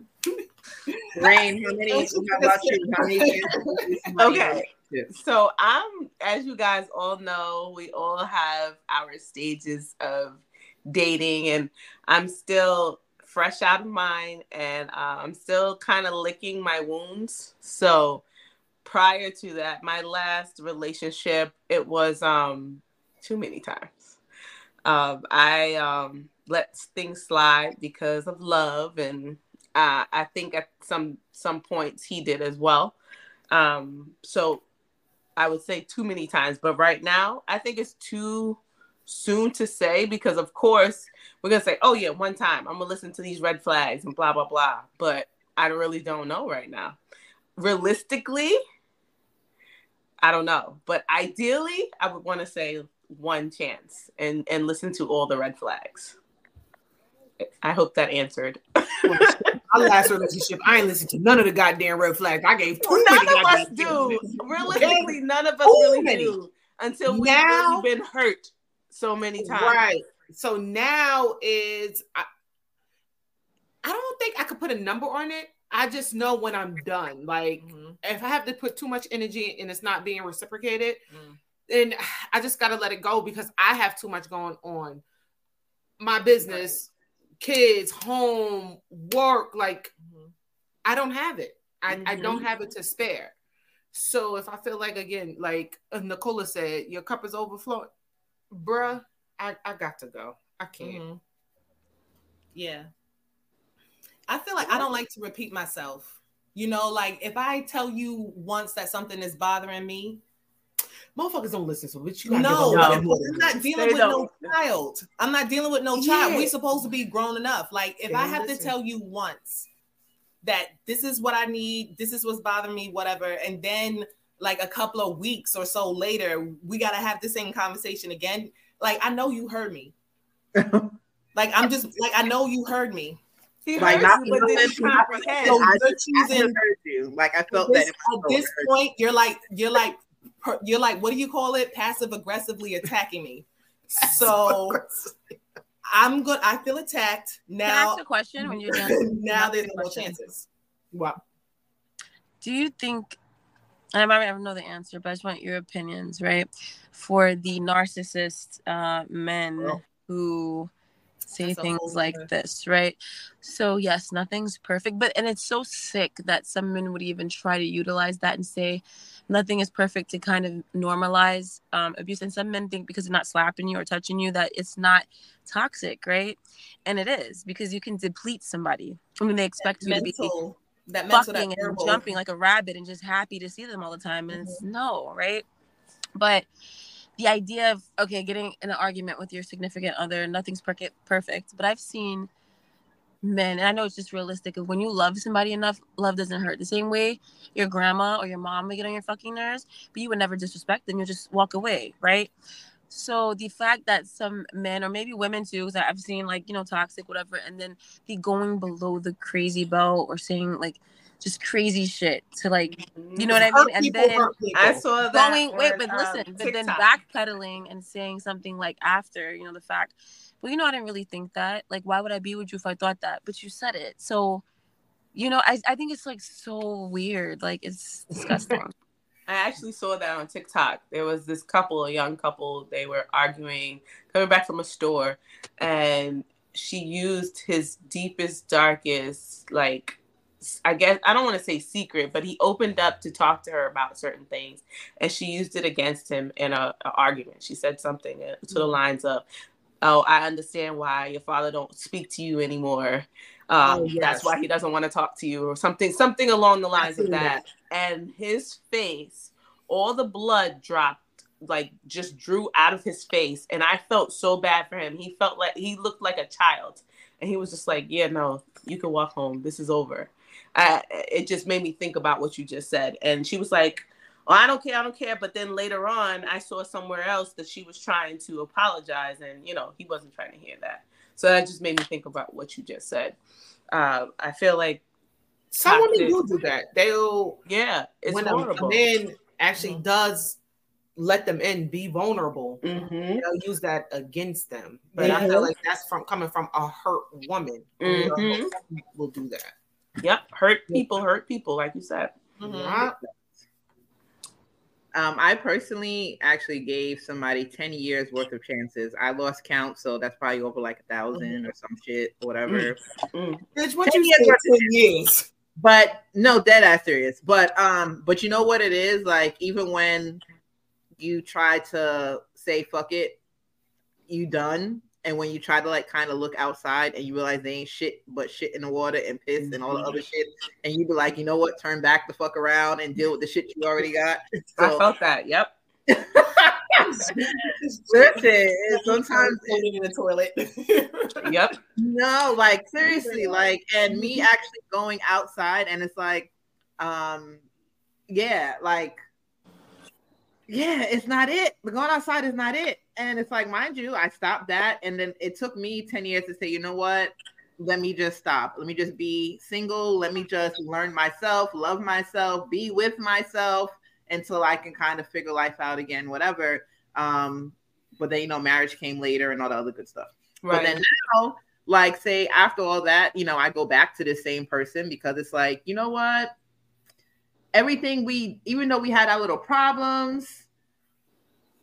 Rain, how many? How about you? How many? Okay. So I'm, as you guys all know, we all have our stages of dating, and I'm still fresh out of mine, and uh, I'm still kind of licking my wounds. So prior to that, my last relationship, it was um too many times. Um, I um let things slide because of love, and uh, I think at some some points he did as well. Um, so I would say too many times, but right now I think it's too soon to say because of course we're gonna say, oh yeah, one time I'm gonna listen to these red flags and blah blah blah. But I really don't know right now. Realistically, I don't know. But ideally, I would want to say one chance and and listen to all the red flags. I hope that answered. My last relationship, I ain't listened to none of the goddamn red flags. I gave too none of us do. Realistically, none of us too really many. do until we've now, really been hurt so many times. Right. So now is I, I don't think I could put a number on it. I just know when I'm done. Like mm-hmm. if I have to put too much energy and it's not being reciprocated, mm. then I just gotta let it go because I have too much going on. My business, kids, home, work, like mm-hmm. I don't have it. I, mm-hmm. I don't have it to spare. So if I feel like again, like Nicola said, your cup is overflowing, bruh, I, I got to go. I can't. Mm-hmm. Yeah. I feel like I don't like to repeat myself. You know, like if I tell you once that something is bothering me, motherfuckers don't listen to it. You no, no, I'm not dealing with no child. I'm not dealing with no child. Yeah. We're supposed to be grown enough. Like if I have listen. to tell you once that this is what I need, this is what's bothering me, whatever, and then like a couple of weeks or so later, we gotta have the same conversation again. Like I know you heard me. like I'm just like I know you heard me. He like not you, but didn't comprehend. So I, choosing, I heard you. Like I felt this, that at this point, you're like you're like you're like, what do you call it? Passive aggressively attacking me. So I'm good. I feel attacked now. Can I ask a question when you're done? now there's no chances. Wow. Do you think? And I might not know the answer, but I just want your opinions, right? For the narcissist uh, men oh. who say That's things like this, right? So yes, nothing's perfect, but and it's so sick that some men would even try to utilize that and say nothing is perfect to kind of normalize um, abuse. And some men think because they're not slapping you or touching you that it's not toxic, right? And it is because you can deplete somebody. I mean, they expect you mental, to be that fucking that and jumping like a rabbit and just happy to see them all the time. And mm-hmm. it's no, right? But the idea of okay, getting in an argument with your significant other, nothing's perfect. But I've seen men, and I know it's just realistic. When you love somebody enough, love doesn't hurt. The same way your grandma or your mom would get on your fucking nerves, but you would never disrespect them. You just walk away, right? So the fact that some men or maybe women too, because I've seen like you know toxic whatever, and then the going below the crazy belt or saying like just crazy shit to like you know what I mean, and then I saw that going wait, but listen, um, but then backpedaling and saying something like after you know the fact well, you know, I didn't really think that. Like, why would I be with you if I thought that? But you said it. So, you know, I, I think it's like so weird. Like, it's disgusting. I actually saw that on TikTok. There was this couple, a young couple, they were arguing, coming back from a store, and she used his deepest, darkest, like, I guess, I don't want to say secret, but he opened up to talk to her about certain things, and she used it against him in a, a argument. She said something to the mm-hmm. lines of, oh, I understand why your father don't speak to you anymore. Um, oh, yes. That's why he doesn't want to talk to you, or something, something along the lines of that. that. And his face, all the blood dropped, like just drew out of his face, and I felt so bad for him. He felt like he looked like a child, and he was just like, "Yeah, no, you can walk home. This is over." Uh, it just made me think about what you just said, and she was like, oh, I don't care, I don't care. But then later on, I saw somewhere else that she was trying to apologize, and you know, he wasn't trying to hear that. So that just made me think about what you just said. Uh, I feel like some women do do that. They'll yeah, it's when horrible. a man actually mm-hmm. does let them in, be vulnerable. Mm-hmm. They'll use that against them. But mm-hmm. I feel like that's from coming from a hurt woman. Mm-hmm. Will do that. Yep, hurt people, hurt people, like you said. Yeah. Um, I personally actually gave somebody 10 years worth of chances. I lost count, so that's probably over like a 1000 mm-hmm. or some shit, or whatever. Mm. Bitch, what you years 10 years? But no, dead ass serious. But um, but you know what it is? Like, even when you try to say fuck it, you done. And when you try to like kind of look outside and you realize they ain't shit but shit in the water and piss mm-hmm. and all the other mm-hmm. shit, and you be like, you know what, turn back the fuck around and deal with the shit you already got. So, I felt that. Yep. Listen, sometimes in the toilet. yep. No, like seriously, like, and me actually going outside, and it's like, um, yeah, like yeah, it's not it. The going outside is not it. And it's like, mind you, I stopped that. And then it took me 10 years to say, you know what? Let me just stop. Let me just be single. Let me just learn myself, love myself, be with myself until I can kind of figure life out again, whatever. Um, but then, you know, marriage came later and all the other good stuff. Right. But then now, like, say after all that, you know, I go back to the same person because it's like, you know what? Everything we, even though we had our little problems,